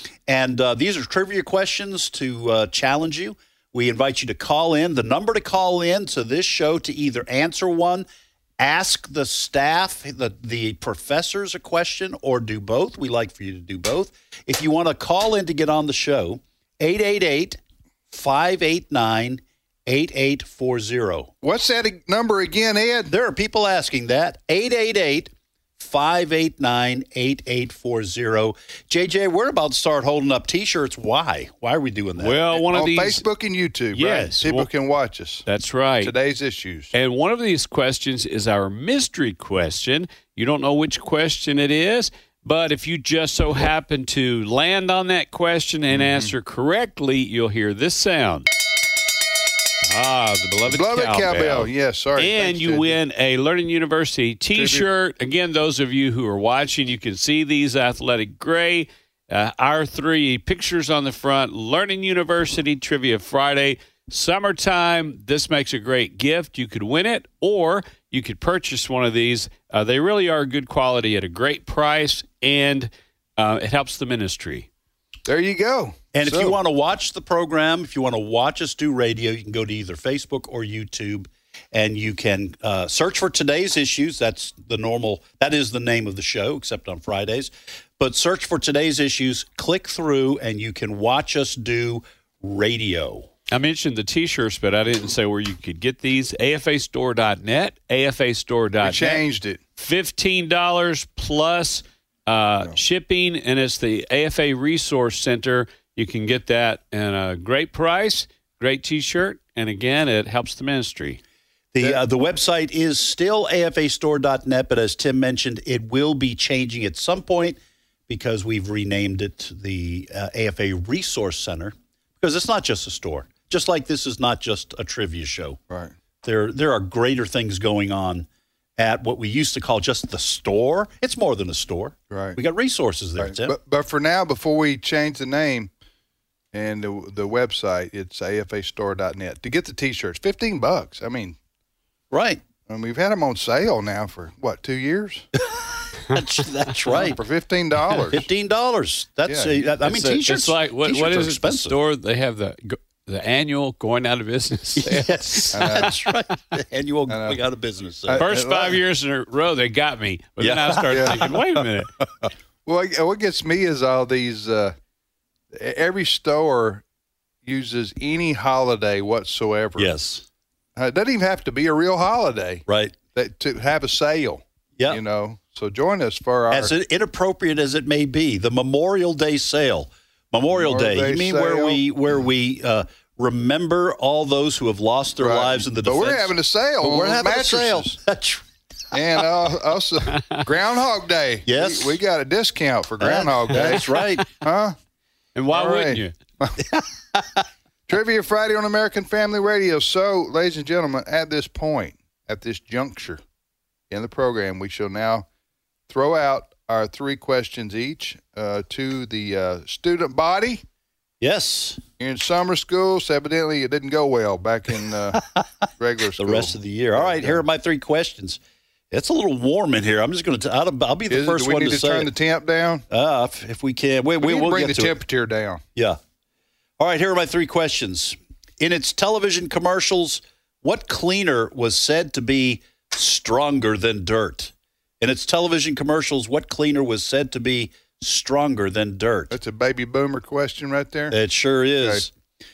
and uh, these are trivia questions to uh, challenge you. We invite you to call in. The number to call in to this show to either answer one, ask the staff, the, the professors a question, or do both. We like for you to do both. If you want to call in to get on the show, 888 589 8840. what's that ag- number again, Ed? There are people asking that. 888 589 8840. JJ, we're about to start holding up t shirts. Why? Why are we doing that? Well, one on of these. Facebook and YouTube. Yes, right? people well- can watch us. That's right. Today's issues. And one of these questions is our mystery question. You don't know which question it is, but if you just so happen to land on that question Mm-hmm. and answer correctly, you'll hear this sound. Ah, the beloved, Beloved cowbell. cowbell. Yes, sorry. And Thanks, you Ed. win a Learning University t shirt. Again, those of you who are watching, you can see these athletic gray. Uh, our three pictures on the front Learning University Trivia Friday. Summertime, this makes a great gift. You could win it, or you could purchase one of these. Uh, they really are good quality at a great price, and uh, it helps the ministry. There you go. and if So, you want to watch the program, if you want to watch us do radio, you can go to either Facebook or YouTube and you can uh, search for today's issues. That's the normal, that is the name of the show, except on Fridays. But search for today's issues, click through, and you can watch us do radio. I mentioned the t shirts, but I didn't say where you could get these. AFAstore.net, AFAstore.net. we changed it. fifteen dollars plus uh, shipping, and it's the AFA Resource Center. You can get that at a great price, great T-shirt, and again, it helps the ministry. The uh, the website is still afastore.net, but as Tim mentioned, it will be changing at some point because we've renamed it the uh, AFA Resource Center because it's not just a store. Just like this is not just a trivia show. Right. There there are greater things going on at what we used to call just the store. It's more than a store. Right. We got resources there, Tim. But but for now, before we change the name and the, the website, it's afastore.net to get the T-shirts. Fifteen bucks. I mean, right. and we've had them on sale now for what two years That's, that's right. for fifteen dollars. Fifteen dollars. That's Yeah, a- I mean, It's a- t-shirts. It's like what, t-shirts what are is it? The expensive. store they have the go- the annual going out of business. sale. Yes, that's right. The annual going out of business. uh, sale. First five years in a row, they got me. But then Yeah. I started thinking, wait a minute. Well, I- what gets me is all these. Uh, e- every store uses any holiday whatsoever. yes, Uh, it doesn't even have to be a real holiday right. that, to have a sale. Yeah. You know, so join us for our. as inappropriate as it may be, the Memorial Day sale. Memorial, Memorial Day. Day You mean where sale. we where we uh, remember all those who have lost their Right. lives in the But defense. we're having a sale. But we're on having a sale. mattresses. That's right. and uh, also Groundhog Day. Yes. we, we got a discount for Groundhog Day, That's right. huh? And why All right. wouldn't you? Trivia Friday on American Family Radio. So, ladies and gentlemen, at this point, at this juncture in the program, we shall now throw out our three questions each uh, to the uh, student body. Yes, You're in summer school, so evidently it didn't go well back in uh, regular the school. rest of the year. All right, here are my three questions. It's a little warm in here. I'm just going to. I'll I'll be the Is it- first do we one need to to, say turn it. the temp down? Uh, if, if we can, we, we, need to will bring get the to it. temperature down. Yeah. All right. Here are my three questions. In its television commercials, what cleaner was said to be stronger than dirt? In its television commercials, what cleaner was said to be stronger than dirt? That's a baby boomer question right there. It sure is.